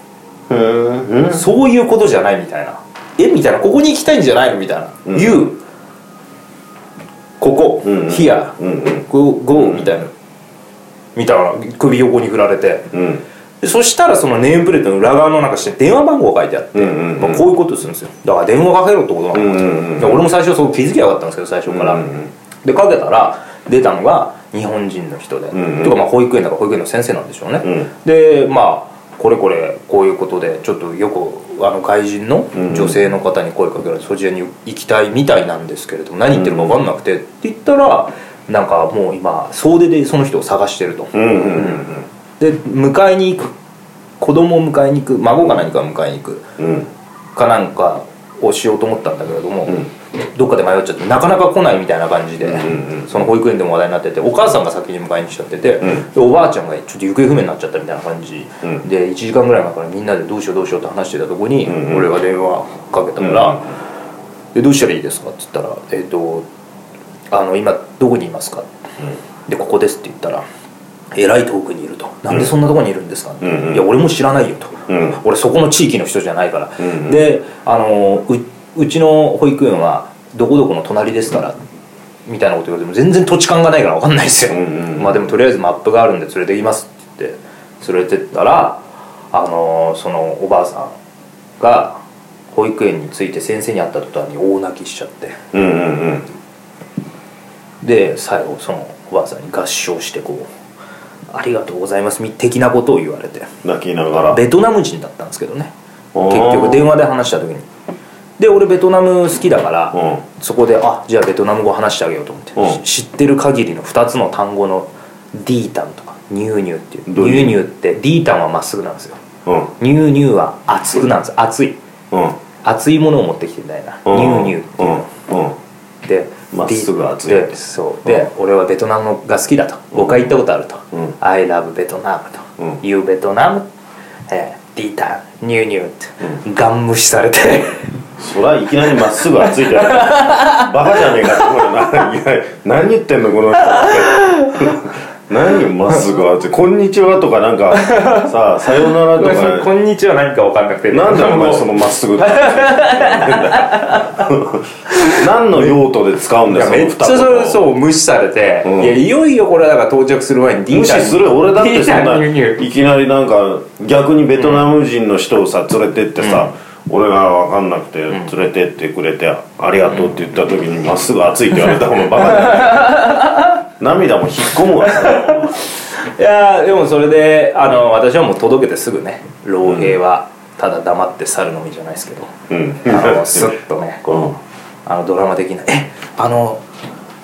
ふーんうんそういうことじゃないみたいなえみたいなここに行きたいんじゃないのみたいな、うん You ここ、うん Here うんうん Go, go みたいなみたいな首横に振られてうんでそしたらそのネームプレートの裏側の中して電話番号が書いてあって、うんうんうんまあ、こういうことするんですよだから電話かけろってことなの、うんうんうんで俺も最初そう気づきゃよかったんですけど最初から、うんうんうんでかけたら出たのが日本人の人で、んうてんいうかまあ保育園だから保育園の先生なんでしょうね、うんでまあこれこれこういうことでちょっとよくあの外人のうんうん女性の方に声かけられてそちらに行きたいみたいなんですけれども何言ってるか分かんなくてって言ったらなんかもう今総出でその人を探してると、うんうんうんで迎えに行く子供を迎えに行く孫か何かを迎えに行くうんかなんかをしようと思ったんだけれども、んどっかで迷っちゃってなかなか来ないみたいな感じで、んその保育園でも話題になっててお母さんが先に迎えに来ちゃってて、んでおばあちゃんがちょっと行方不明になっちゃったみたいな感じ、うんで1時間ぐらい前からみんなでどうしようどうしようって話してたとこに、んうん俺が電話かけたから、でどうしたらいいですか?」って言ったら「えっ、とあの今どこにいますか?」で「ここです」って言ったら「えらい遠くにいると「なんでそんなとこにいるんですかってうんうんいや俺も知らないよ」とうん俺そこの地域の人じゃないから」うんうんであのううちの保育園はどこどこの隣ですから」みたいなこと言われても全然土地勘がないから分かんないですよ、うんうんまあでもとりあえずマップがあるんで連れて行きますって言って連れてったらあのそのおばあさんが保育園について先生に会った途端に大泣きしちゃってうんうんうんで最後そのおばあさんに合唱してこう「ありがとうございます」的なことを言われて泣きながらベトナム人だったんですけどねおー結局電話で話した時にで俺ベトナム好きだから、うんそこであじゃあベトナム語話してあげようと思って、うんし知ってる限りの2つの単語の「ディータン」とか「ニューニュー」っていう「どうニいュうーニュー」って「ディータン」はまっすぐなんですようん「ニューニュー」は熱くなんです熱いうん熱いものを持ってきてみたいな「ニうんューニュー」っていうのうんうんでまっすぐ熱いでそうで、俺はベトナムが好きだと5回行ったことあると「うん I love ベトナム」うとん「You ベトナム」えー「ディータン」「ニューニュー」って、ガン無視されてそらいきなりまっすぐ熱い じゃないバカじゃねえかって思うよないや何言ってんのこの人 何よまっすぐ熱い「こんにちは」とかなんかさあ「さよ なら」とそのかんにちは」何か分かんなくてなんだお前そのまっ すぐって何の用途で使ういんだやめよっちゃそれうそう無視されて、うんいやいよいよこれはだから到着する前にディ無ータ視ンする俺だってそんディータン輸入な入 いきなりなんか逆にベトナム人の人をさ連れてってさ、俺が分かんなくて連れてってくれてありがとうって言った時にまっすぐ熱いって言われた方がバカだよ 涙も引っ込むわいやーでもそれであの私はもう届けてすぐね老兵はただ黙って去るのみじゃないですけど、うんあのスッとねうんあのドラマ的な「えあの